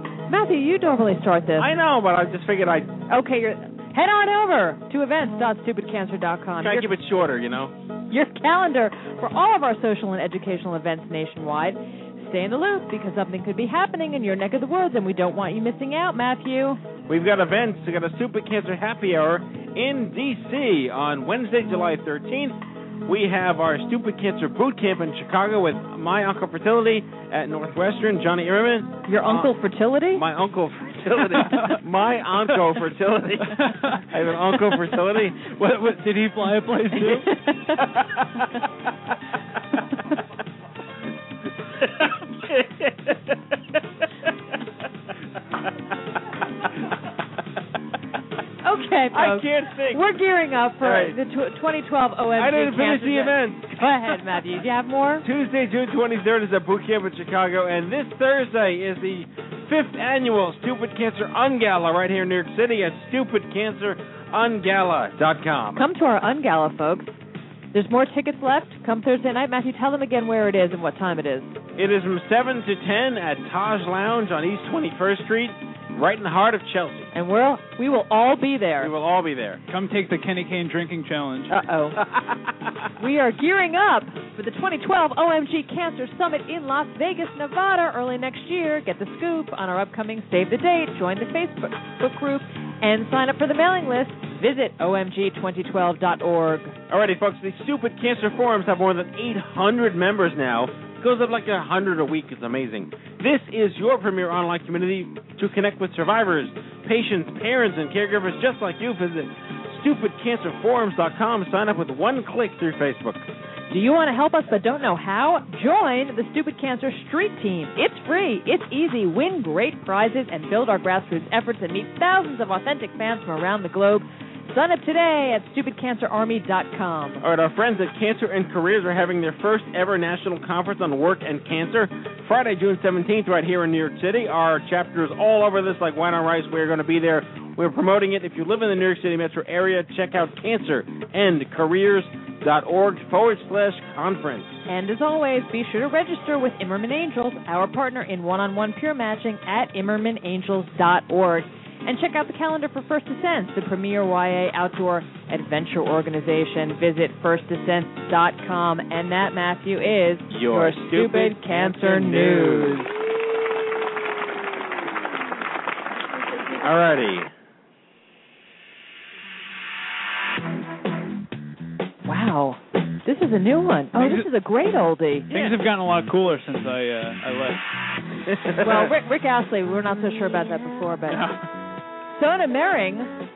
Matthew, you don't really start this. I know, but I just figured I'd Okay, you're, head on over to events.stupidcancer.com. try to Your, keep it shorter. You know. your calendar for all of our social and educational events nationwide. Stay in the loop because something could be happening in your neck of the woods, and we don't want you missing out, Matthew. We've got events. We've got a Super Cancer Happy Hour in D.C. on Wednesday, July 13th. We have our Stupid Cancer Boot Camp in Chicago with my Uncle Fertility at Northwestern, Johnny Ehrman. Your Uh, uncle fertility? My uncle fertility. my uncle fertility. I have an uncle fertility. What, what, did he fly a plane too? Okay, I folks. can't think. We're gearing up for All right. the tw- 2012 OMG. I didn't finish the Cancer Day. event. Go ahead, Matthew. Do you have more? Tuesday, June 23rd is at Boot Camp in Chicago, and this Thursday is the fifth annual Stupid Cancer Ungala right here in New York City at stupidcancerungala.com. Come to our Ungala, folks. There's more tickets left. Come Thursday night. Matthew, tell them again where it is and what time it is. It is from 7 to 10 at Taj Lounge on East 21st Street, right in the heart of Chelsea. And we'll, we will all be there. We will all be there. Come take the Kenny Kane drinking challenge. Uh oh. we are gearing up for the 2012 OMG Cancer Summit in Las Vegas, Nevada, early next year. Get the scoop on our upcoming Save the Date. Join the Facebook book group and sign up for the mailing list. Visit omg2012.org. Alrighty, folks, the Stupid Cancer Forums have more than 800 members now. Goes up like 100 a week. It's amazing. This is your premier online community to connect with survivors, patients, parents, and caregivers just like you. Visit stupidcancerforums.com. Sign up with one click through Facebook. Do you want to help us but don't know how? Join the Stupid Cancer Street Team. It's free, it's easy. Win great prizes and build our grassroots efforts and meet thousands of authentic fans from around the globe. Sign up today at stupidcancerarmy.com. All right, our friends at Cancer and Careers are having their first ever national conference on work and cancer. Friday, June 17th, right here in New York City. Our chapter is all over this, like Wine on Rice. We're going to be there. We're promoting it. If you live in the New York City metro area, check out cancerandcareers.org forward slash conference. And as always, be sure to register with Immerman Angels, our partner in one on one peer matching at immermanangels.org. And check out the calendar for First Ascent, the premier YA outdoor adventure organization. Visit firstdescent.com. And that, Matthew, is Your Stupid Cancer News. All righty. Wow. This is a new one. Oh, this is a great oldie. Things have gotten a lot cooler since I uh, I left. well, Rick, Rick Astley, we were not so sure about that before, but Sona Mering,